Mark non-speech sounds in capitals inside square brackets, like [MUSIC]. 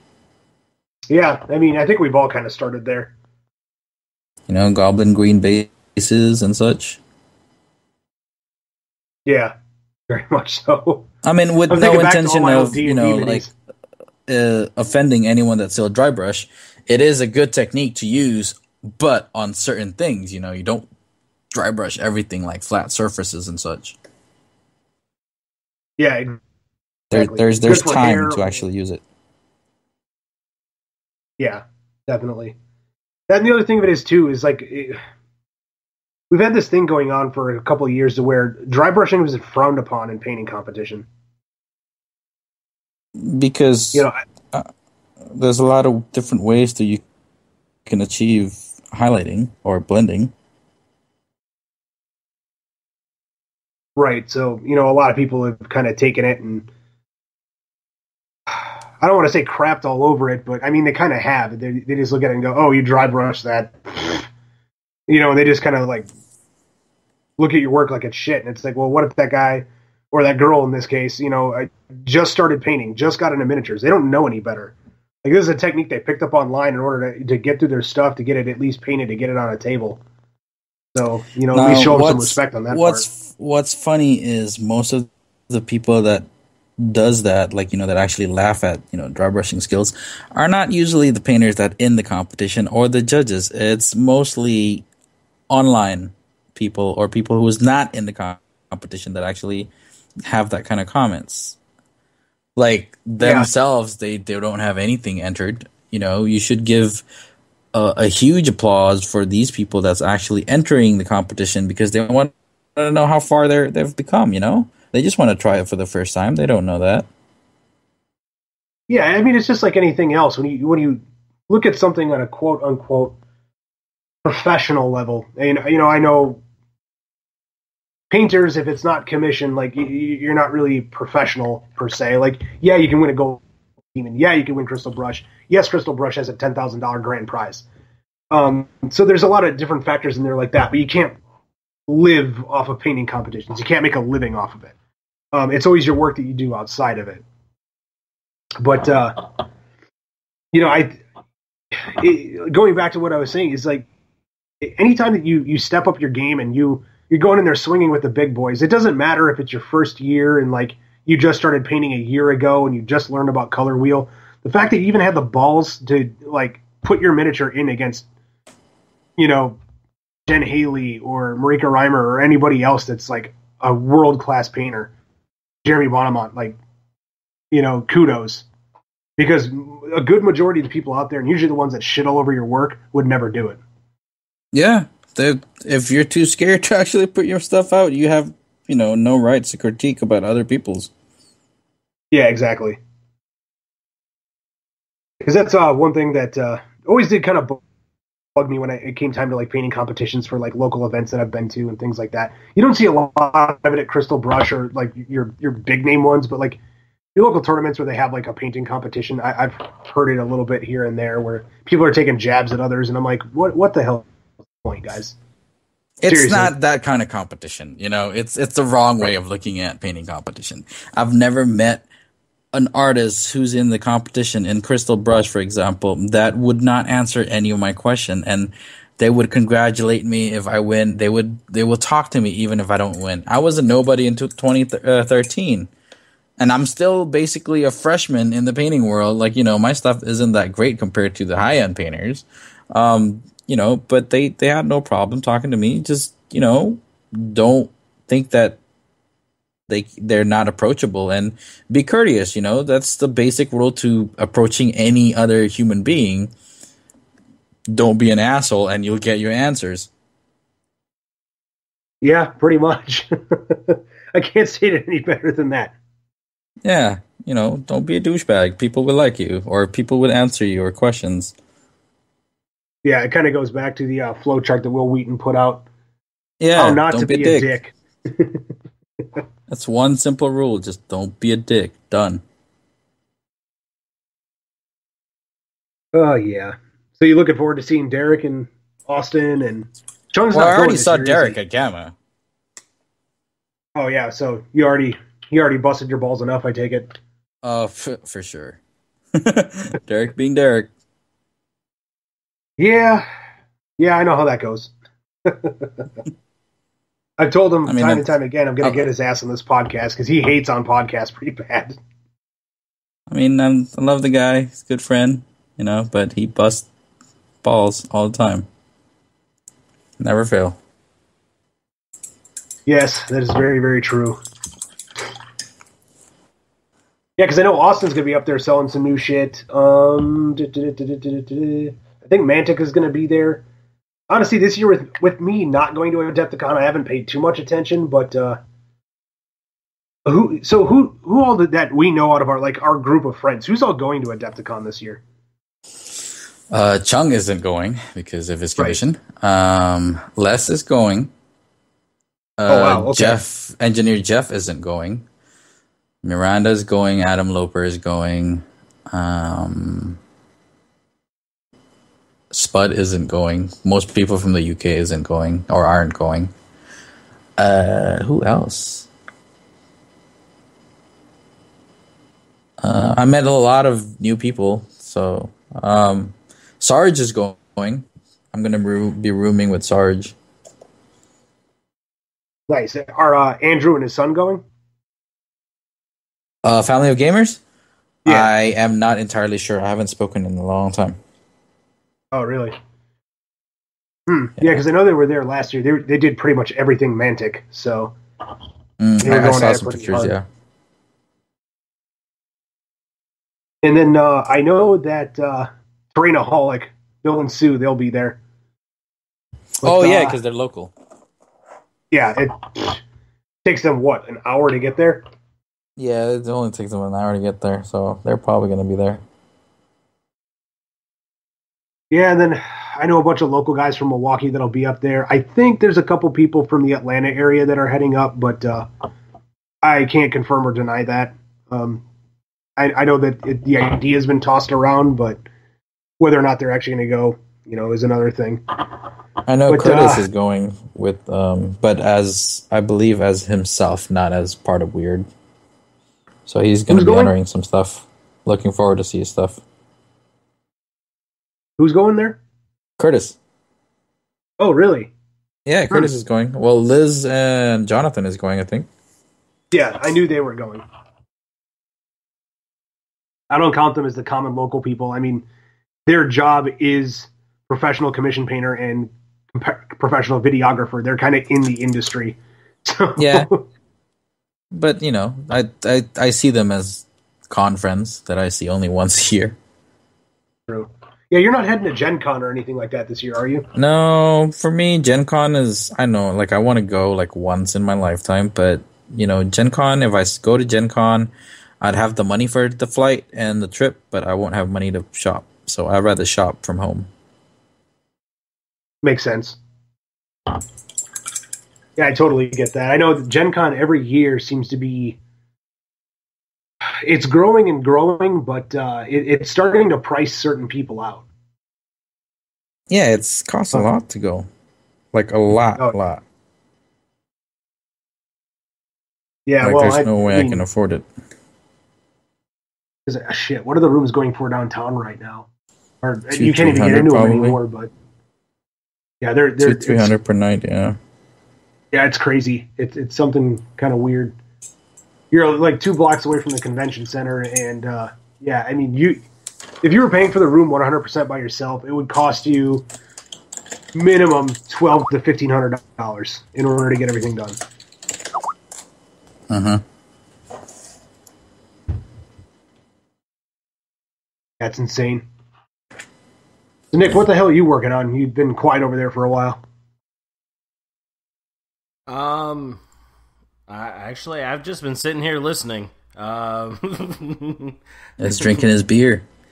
Yeah, I mean, I think we've all kind of started there. you know goblin green bases and such. Yeah, very [LAUGHS] much so. i mean with I'm no thinking back to all intention of you know like uh, offending anyone that's still dry brush. It is a good technique to use, but on certain things, you know, you don't dry brush everything like flat surfaces and such. yeah, There, Exactly. there's Good there's time to actually use it. Yeah, definitely. And the other thing of it is too is like it, we've had this thing going on for a couple of years to where dry brushing was frowned upon in painting competition. Because You know, I- there's a lot of different ways that you can achieve highlighting or blending. right? So you know, a lot of people have kind of taken it and [SIGHS] I don't want to say crapped all over it, but I mean they kind of have. They, they just look at it and go, "Oh, you dry brush that," you know, and they just kind of like look at your work like it's shit. And it's like, well, what if that guy or that girl in this case, you know, uh, just started painting, just got into miniatures. They don't know any better. Like this is a technique they picked up online in order to, to get through their stuff, to get it at least painted, to get it on a table. So you know, at least show them some respect on that what's part. what's funny is most of the people that does that, like you know, that actually laugh at you know dry brushing skills, are not usually the painters that in the competition or the judges. It's mostly online people or people who is not in the com- competition that actually have that kind of comments. Like themselves, they they don't have anything entered. You know, you should give a, a huge applause for these people that's actually entering the competition because they want to know how far they're they've become. You know, they just want to try it for the first time. They don't know that. Yeah, I mean, it's just like anything else. When you when you look at something on a quote unquote professional level, and you know, I know painters, if it's not commissioned, like y- y- you're not really professional per se. Like, yeah, you can win a gold demon. Yeah, you can win Crystal Brush. Yes, Crystal Brush has a ten thousand dollar grand prize. Um, so there's a lot of different factors in there like that, but you can't live off of painting competitions. You can't make a living off of it. Um, it's always your work that you do outside of it. But uh, you know, I it, going back to what I was saying is like anytime that you you step up your game and you you're going in there swinging with the big boys. It doesn't matter if it's your first year and like you just started painting a year ago and you just learned about color wheel. The fact that you even had the balls to like put your miniature in against, you know, Jen Haley or Marike Reimer or anybody else that's like a world class painter. Jeremy Bonamant, like, you know, kudos. Because a good majority of the people out there, and usually the ones that shit all over your work, would never do it. Yeah, if you're too scared [LAUGHS] to actually put your stuff out, you have, you know, no rights to critique about other people's. Yeah, exactly. Because that's uh, one thing that uh, always did kind of bug me when I, it came time to like painting competitions for like local events that I've been to and things like that. You don't see a lot of it at Crystal Brush or like your your big name ones, but like your local tournaments where they have like a painting competition, I, have heard it a little bit here and there where people are taking jabs at others, and I'm like, what what the hell point, guys? It's Seriously. not that kind of competition, you know. It's it's the wrong way of looking at painting competition. I've never met an artist who's in the competition in Crystal Brush, for example, that would not answer any of my question, and they would congratulate me if I win. They would they will talk to me even if I don't win. I was a nobody in 2013, and I'm still basically a freshman in the painting world. Like you know, my stuff isn't that great compared to the high end painters, um, you know. But they they had no problem talking to me. Just you know, don't think that they they're not approachable and be courteous you know? That's the basic rule to approaching any other human being. Don't be an asshole and you'll get your answers. Yeah pretty much. [LAUGHS] I can't say it any better than that. Yeah you know don't be a douchebag. People will like you or people will answer your questions yeah it kind of goes back to the uh, flow chart that Wil Wheaton put out yeah oh, not to be, be a dick, dick. [LAUGHS] That's one simple rule. Just don't be a dick. Done. Oh yeah. So you're looking forward to seeing Derek and Austin and Chung's well, I already saw year, Derek at GAMA. Oh yeah, so you already you already busted your balls enough. I take it. Oh, uh, f- for sure. [LAUGHS] Derek being Derek. Yeah, yeah, I know how that goes. [LAUGHS] I've told him I mean, time and time again I'm going to get his ass on this podcast because he hates on podcasts pretty bad. I mean, I'm, I love the guy. He's a good friend, you know, but he busts balls all the time. Never fail. Yes, that is very, very true. Yeah, because I know Austin's going to be up there selling some new shit. Um, I think Mantic is going to be there honestly, this year with with me not going to Adepticon, I haven't paid too much attention. But uh, who? So who? Who all did that we know out of our like our group of friends? Who's all going to Adepticon this year? Uh, Chung isn't going because of his condition. Right. Um, Les is going. Uh, oh wow! Okay. Jeff, engineer Jeff, isn't going. Miranda's going. Adam Loper is going. Um, Spud isn't going. Most people from the UK isn't going or aren't going. Uh, who else? Uh, I met a lot of new people. So um, Sarge is going. I'm going to be rooming with Sarge. Nice. Are uh, Andrew and his son going? Uh, Family of Gamers? Yeah. I am not entirely sure. I haven't spoken in a long time. Oh, really? Hmm. Yeah, because I know they were there last year. They were, they did pretty much everything Mantic. So mm, I, I saw some pictures. Hard. Yeah. And then uh, I know that uh, Terrainaholic, Bill and Sue, they'll be there. But, oh yeah, because uh, they're local. Yeah, it takes them what an hour to get there. Yeah, it only takes them an hour to get there, so they're probably going to be there. Yeah, and then I know a bunch of local guys from Milwaukee that'll be up there. I think there's a couple people from the Atlanta area that are heading up, but uh, I can't confirm or deny that. Um, I, I, know that it, the idea has been tossed around, but whether or not they're actually going to go, you know, is another thing. I know but, Curtis uh, is going with, um, but as I believe as himself, not as part of Wyrd. So he's going to be going? entering some stuff. Looking forward to see his stuff. Who's going there? Curtis. Oh, really? Yeah, Curtis hmm. is going. Well, Liz and Jonathan is going, I think. Yeah, I knew they were going. I don't count them as the common local people. I mean, their job is professional commission painter and professional videographer. They're kind of in the industry. [LAUGHS] So, Yeah. [LAUGHS] But you know, I, I I see them as con friends that I see only once a year. True. Yeah, you're not heading to Gen Con or anything like that this year, are you? No, for me, Gen Con is I know, like I want to go like once in my lifetime, but you know, Gen Con. If I go to Gen Con, I'd have the money for the flight and the trip, but I won't have money to shop. So I'd rather shop from home. Makes sense. Yeah, I totally get that. I know that Gen Con every year seems to be it's growing and growing, but uh, it, it's starting to price certain people out. Yeah, it's costs a lot to go, like a lot, Oh. a lot. Yeah, like well, there's I, no way I I, can afford it. is it- shit. What are the rooms going for downtown right now? Or Two, you can't even get 300 into them probably. anymore. But yeah, they're they're Two, three per night. Yeah. Yeah, it's crazy. It's it's something kind of weird. You're like two blocks away from the convention center, and uh, yeah, I mean, you if you were paying for the room 100 percent by yourself, it would cost you minimum twelve to fifteen hundred dollars in order to get everything done. Uh huh. That's insane. So Nick, what the hell are you working on? You've been quiet over there for a while. Um, I actually I've just been sitting here listening. [LAUGHS] Um, He's drinking his beer.